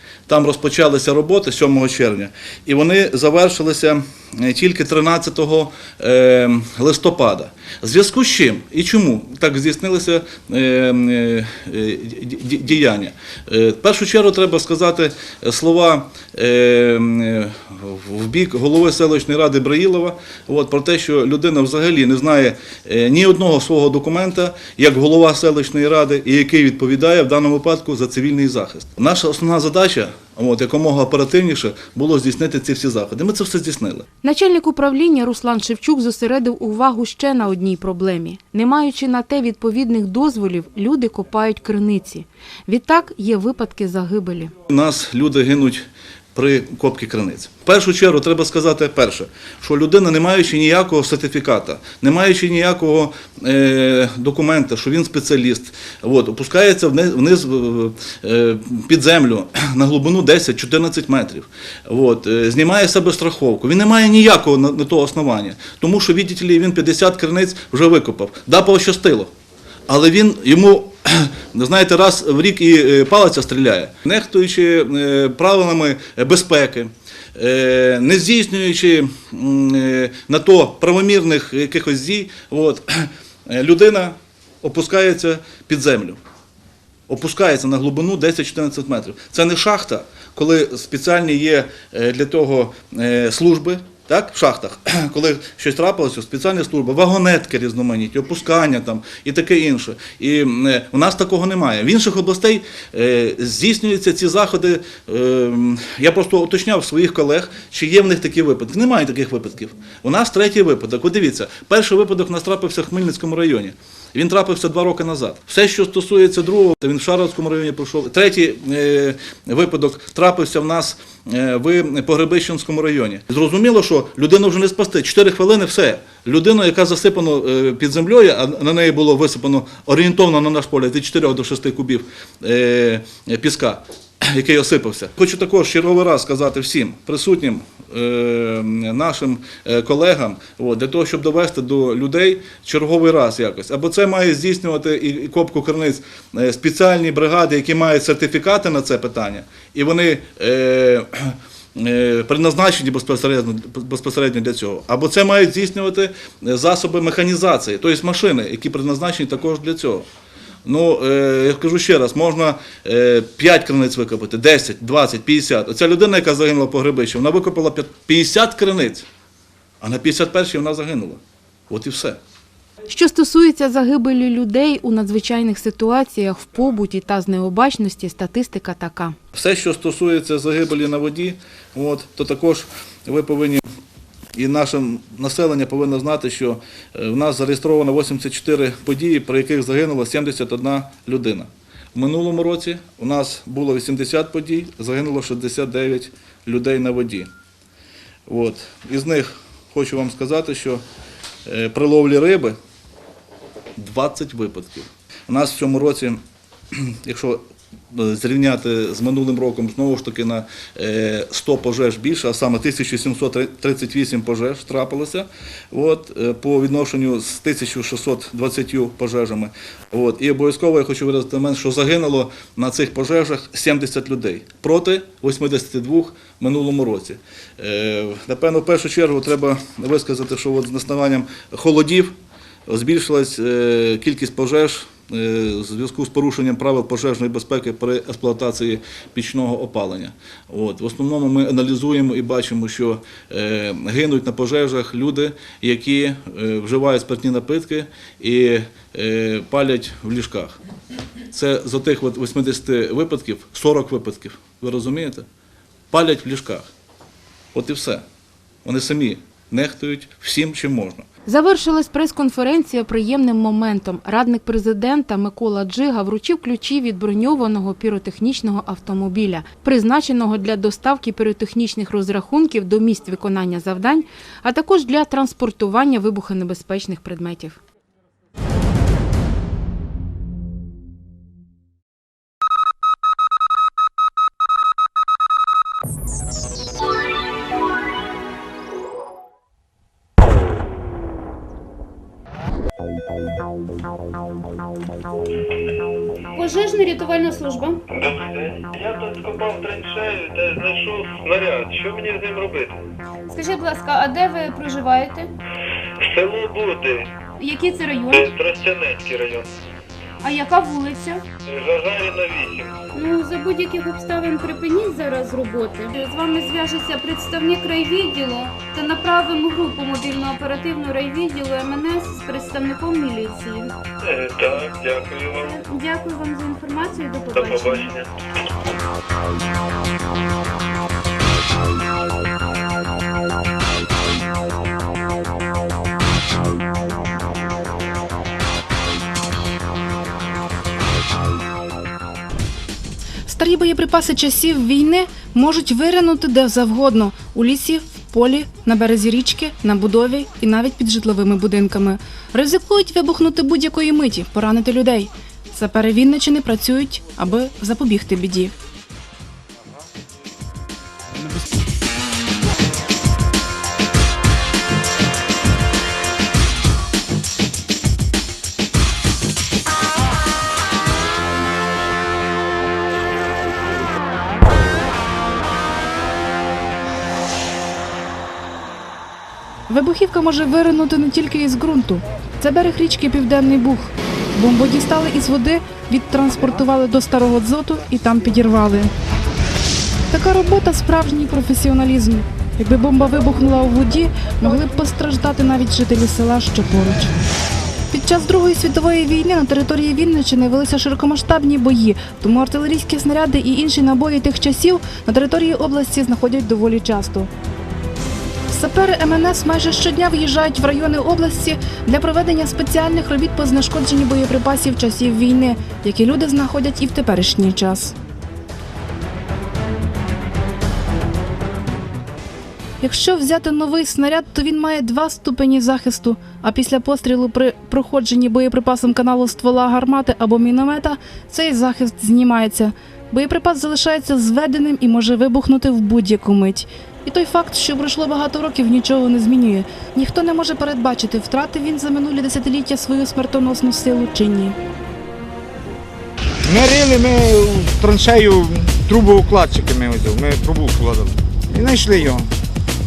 Там розпочалися роботи 7 червня, і вони завершилися тільки 13 е, листопада. Зв'язку з чим і чому так здійснилися е, е, ді- ді- діяння? Е, В першу чергу треба сказати слова е, е, в бік голови селищної ради Браїлова от, про те, що людина взагалі не знає е, ні одного свого документа, як голова селищної ради, і який відповідає в даному випадку за цивільний захист. Наша основна задача, от, якомога оперативніше, було здійснити ці всі заходи. Ми це все здійснили. Начальник управління Руслан Шевчук зосередив увагу ще на одній проблемі. Не маючи на те відповідних дозволів, люди копають криниці. Відтак є випадки загибелі. У нас люди гинуть при копці криниць. В першу чергу треба сказати перше, що людина, не маючи ніякого сертифіката, не маючи ніякого е, документа, що він спеціаліст, от, опускається вниз, е, е, під землю на глибину 10-14 метрів. От, е, знімає з себе страховку. Він не має ніякого на, на того основання, тому що, ли, він 50 криниць вже викопав. Да, пощастило. Але він йому, знаєте, раз в рік і е, палиця стріляє, нехтуючи е, правилами безпеки, е, не здійснюючи на то правомірних якихось дій, от, людина опускається під землю. Опускається на глибину 10-14 метрів. Це не шахта, коли спеціальні є для того служби, так, в шахтах, коли щось трапилося, спеціальні служби, вагонетки різноманітні, опускання там і таке інше. І е, у нас такого немає. В інших областей е, здійснюються ці заходи. е, я просто уточняв своїх колег, чи є в них такі випадки. Немає таких випадків. У нас третій випадок. От дивіться, перший випадок нас трапився в Хмельницькому районі. Він трапився два роки назад. Все, що стосується другого, він в Шаровському районі пройшов. Третій е, випадок трапився в нас е, в Погребищенському районі. Зрозуміло, що людину вже не спасти. Чотири хвилини все. Людину, яка засипана е, під землею, а на неї було висипано орієнтовно на наш погляд від 4 до 6 кубів піска. Який осипався. Хочу також черговий раз сказати всім присутнім е, нашим е, колегам, для того, щоб довести до людей черговий раз якось. Або це має здійснювати і, копку криниць е, спеціальні бригади, які мають сертифікати на це питання, і вони предназначені безпосередньо, безпосередньо для цього. Або це мають здійснювати засоби механізації, тобто машини, які предназначені також для цього. Ну, е, я кажу ще раз, можна е, 5 криниць викопати, 10, 20, 50. Оця людина, яка загинула по грибищі, вона викопала 50 криниць, а на 51-й вона загинула. От і все. Що стосується загибелі людей у надзвичайних ситуаціях в побуті та з необачності, статистика така. Все, що стосується загибелі на воді, от, то також ви повинні, і наше населення повинно знати, що е, в нас зареєстровано 84 події, при яких загинула 71 людина. В минулому році у нас було 80 подій, загинуло 69 людей на воді. От. Із них хочу вам сказати, що е, при ловлі риби 20 випадків. У нас в цьому році, якщо зрівняти з минулим роком, знову ж таки на е, 100 пожеж більше, а саме 1738 пожеж трапилося от, е, по відношенню з 1620 пожежами. От. І обов'язково я хочу виразити момент, що загинуло на цих пожежах 70 людей проти 82 в минулому році. Е, Напевно, в першу чергу треба висказати, що от з наставанням холодів збільшилась е, кількість пожеж е, в зв'язку з порушенням правил пожежної безпеки при експлуатації пічного опалення. От. В основному ми аналізуємо і бачимо, що е, гинуть на пожежах люди, які е, вживають спиртні напитки і е, палять в ліжках. Це з тих 80 випадків 40 випадків. Ви розумієте? Палять в ліжках. От і все. Вони самі нехтують всім, чим можна. Завершилась прес-конференція приємним моментом. Радник президента Микола Джига вручив ключі від броньованого піротехнічного автомобіля, призначеного для доставки піротехнічних розрахунків до місць виконання завдань, а також для транспортування вибухонебезпечних предметів. Пожежна рятувальна служба. Добрий день. Я тут копав траншею та знайшов снаряд. Що мені з ним робити? Скажіть, будь ласка, а де ви проживаєте? Село Буди. Який це район? Тростянецький район. А яка вулиця? Гагаріна 8. Ну, за будь-яких обставин припиніть зараз роботи. З вами зв'яжеться представник райвідділу та направимо групу мобільно-оперативного райвідділу МНС з представником міліції. Е, Так, дякую вам. Дякую вам за інформацію. До До побачення. побачення. Старі боєприпаси часів війни можуть виринути де завгодно у лісі, в полі, на березі річки, на будові і навіть під житловими будинками. Ризикують вибухнути будь-якої миті, поранити людей. Сапери Вінничини працюють, аби запобігти біді. Вибухівка може виринути не тільки із ґрунту. Це берег річки Південний Буг. Бомбу дістали із води, відтранспортували до старого дзоту і там підірвали. Така робота справжній професіоналізм. Якби бомба вибухнула у воді, могли б постраждати навіть жителі села, що поруч. Під час Другої світової війни на території Вінниччини велися широкомасштабні бої, тому артилерійські снаряди і інші набої тих часів на території області знаходять доволі часто. Сапери МНС майже щодня виїжджають в райони області для проведення спеціальних робіт по знешкодженні боєприпасів часів війни, які люди знаходять і в теперішній час. Якщо взяти новий снаряд, то він має два ступені захисту. А після пострілу при проходженні боєприпасом каналу ствола гармати або міномета цей захист знімається. Боєприпас залишається зведеним і може вибухнути в будь-яку мить. І той факт, що пройшло багато років, нічого не змінює. Ніхто не може передбачити, втратив він за минулі десятиліття свою смертоносну силу чи ні. Ми рили, ми в траншею трубоукладчики ми трубу вкладали. І знайшли його.